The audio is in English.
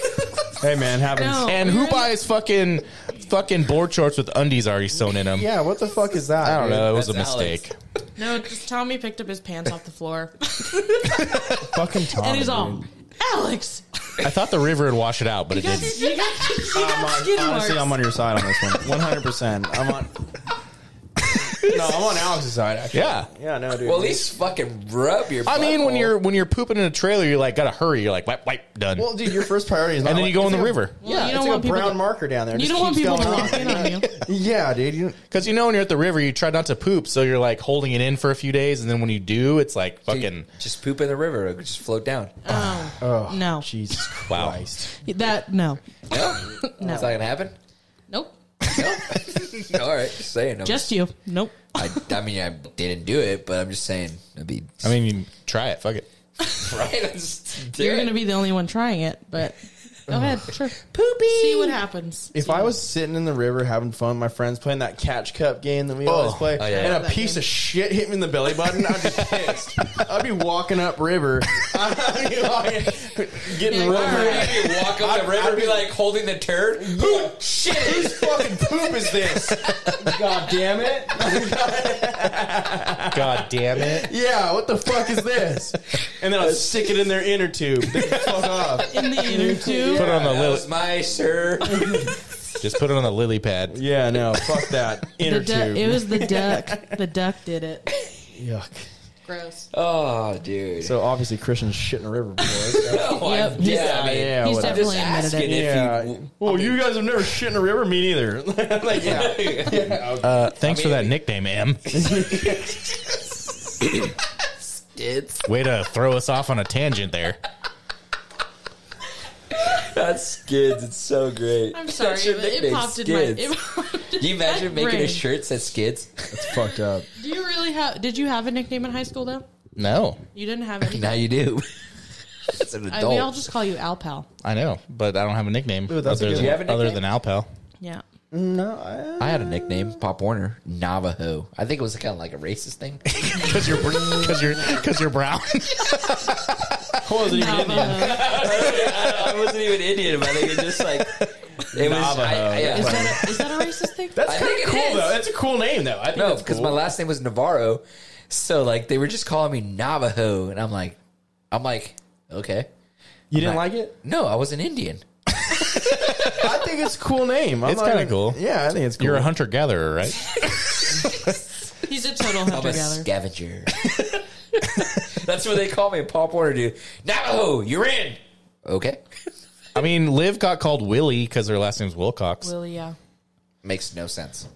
Hey man, happens. No. And who Really? buys fucking fucking board shorts with undies already sewn in them? Yeah, what the fuck is that? I don't know. It was a That's Alex. mistake. No, just Tommy picked up his pants off the floor, Fucking Tommy. and he's all, dude. "Alex, I thought the river would wash it out, but it You got, didn't. you got, you got I'm on- skid marks. honestly, I'm on your side on this one. One hundred percent. I'm on. No, I'm on Alex's side. Actually. Yeah. Yeah. No, dude. Well, at least fucking rub your. I mean, when butthole. you're when you're pooping in a trailer, you're like, gotta hurry. You're like, wipe, wipe, done. Well, dude, your first priority is not and then you like- go in it's the like a- river Well, Yeah, you you don't it's want like a people brown to- marker down there. It you just don't want keeps people to going walk in on you. Yeah, dude. You, because you know when you're at the river, you try not to poop, so you're like holding it in for a few days, and then when you do, it's like Dude, fucking just poop in the river. It'll just float down. oh, Um, No. Jesus Wow. Christ. That no, No, it's no, not gonna happen. nope. No. All right, just saying. I'm- Just you. Nope. I, I mean, I didn't do it, but I'm just saying. I'd be. I mean, you try it. Fuck it. right. Let's do You're it. gonna be the only one trying it, but go ahead. Sure. Poopy. See what happens. If I was sitting in the river having fun, with my friends playing that catch cup game that we always play, Oh, yeah, yeah. and a That piece game. of shit hit me in the belly button, I'd be pissed. I'd be walking up river, I'd be like, getting Yeah, real all right. mad. You walk up the river, be like holding the turd. Who shit? Whose fucking poop is this? God damn it! God damn it. Yeah, what the fuck is this? And then I'll stick it in their inner tube. They can fuck off. in the inner tube. Put it on the That lily. was my sir. Just put it on the lily pad. Yeah, no, fuck that The inner duck. tube. It was the duck. The duck did it. Yuck. Gross. Oh, dude. So obviously Christian's shit in a river before. Oh, Yep. I- Yeah, I Yeah, mean, yeah, He's whatever. definitely Just admitted asking it. it. Yeah. If you- well, you guys have never shit in a river. Me neither. like, yeah. Uh, thanks I for mean- that nickname, Em. it's Way to throw us off on a tangent there. that's skids. It's so great. I'm sorry, That's your but it nickname, popped in my. Skids. It popped in Can you imagine my making a brain. shirt that says skids? It's fucked up. Do you really have? Did you have a nickname in high school though? No, You didn't have any. now you do. As an I, adult. we all just call you Al Pal. I know, but I don't have a nickname Ooh, that's a other, good- than, Do you have a other nickname? than Alpal. Yeah. No, I, I had a nickname, Pop Warner, Navajo. I think it was kind of like a racist thing. Because you're because you're because you're brown. Um, wasn't Navajo. I wasn't even Indian, but I think it was just like it was. I, I, yeah. Is that, a, is that a racist thing? That's I kind think it of cool is. though. That's a cool name though. I think No, that's because cool. my last name was Navarro, so like they were just calling me Navajo, and I'm like, I'm like, okay, you didn't I'm not- like it. no, I was an Indian. I think it's a cool name. I'm It's not kinda even- cool. Yeah, I think it's cool. You're a hunter gatherer, right? He's a total I'm a hunter gatherer. scavenger. That's what they call me, Pop Warner, dude. Navajo, you're in. Okay, I mean, Liv got called Willie because her last name's Wilcox. Willie, yeah. makes no sense.